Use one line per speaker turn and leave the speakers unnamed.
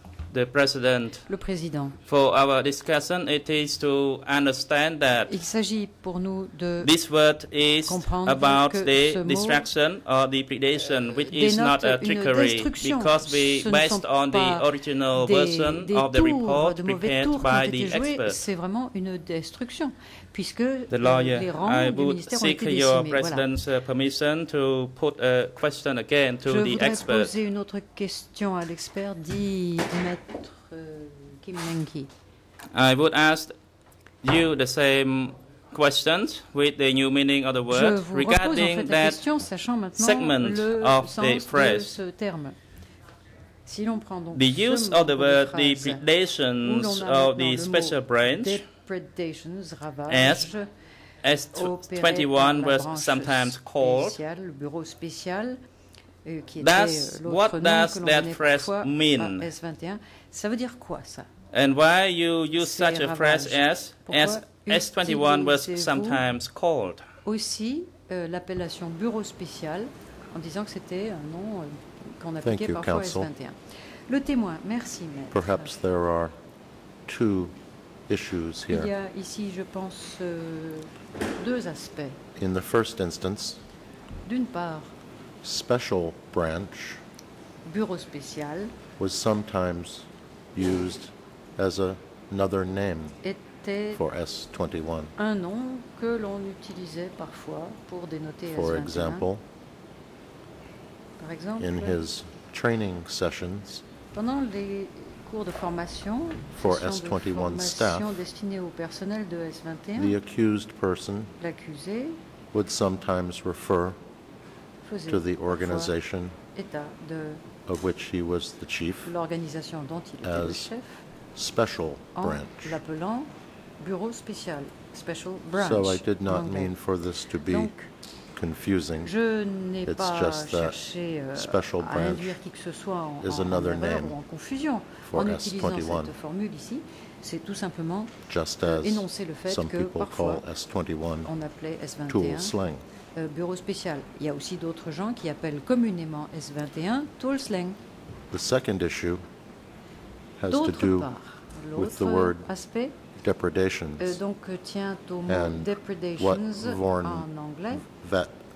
The President,
Le président.
for our discussion, it is to understand that
Il s'agit pour nous de
This word is
comprendre
about
que
the
ce mot
distraction or the predation, which is not a trickery,
destruction.
because we based on the original
des,
version
des
of the report
de
prepared by the expert.
c'est vraiment une destruction, puisque
The lawyer,
les rangs
I
du
would
ministère ont
seek
été
your.
Voilà.
Uh, permission to put a question again
Je
to the
voudrais
expert.
poser une autre question à l'expert, dit Kim
I would ask you the same questions with the new meaning of the word
regarding en fait
that segment of the phrase.
Si
the use of the word
the predations
of the special branch as
S21
was sometimes called.
Euh, qui était
Does-
euh,
what
l'autre nom
does
que l'on
that phrase mean?
à S21. Ça veut dire quoi ça?
And why you use such a phrase as as S21 was sometimes called?
Aussi euh, l'appellation bureau spécial en disant que c'était un nom euh, qu'on appliquait
you,
parfois à
counsel.
S21. Le témoin, merci maître.
Perhaps there are two issues
Il y
here.
a ici, je pense, euh, deux aspects.
In the first instance,
D'une part,
special branch
bureau spécial
was sometimes used as a- another name
était
for S21.
un nom que l'on utilisait parfois pour dénoter
For
S21.
example,
Par exemple,
in his training sessions
pendant les cours de formation,
for
sessions de
S21 staff,
formation au personnel de
the
S21,
accused person
l'accusé
would sometimes refer to the organization
état de
of which he was the chief
l'organisation dont il était le
as
chef
special
en
branch.
l'appelant bureau spécial, special branch.
So I did
en
not
anglais.
mean for this to be
Donc,
confusing.
Je n'ai
It's
pas
just that
cherché euh,
special
à
branch
induire qui que ce soit en,
is
en- en
another
erreur
name
ou en confusion
for
en utilisant
S21.
cette formule ici. C'est tout simplement
Just
euh,
as
énoncer le fait
some
que
people
parfois
call S21
on appelait
tool
S21
slang.
Euh, bureau spécial. Il y a aussi d'autres gens qui appellent communément S21 tool slang.
The second issue has to do
part,
with the word
aspect
depredations
euh, donc euh, tient au mot
and what
depredations en anglais
vet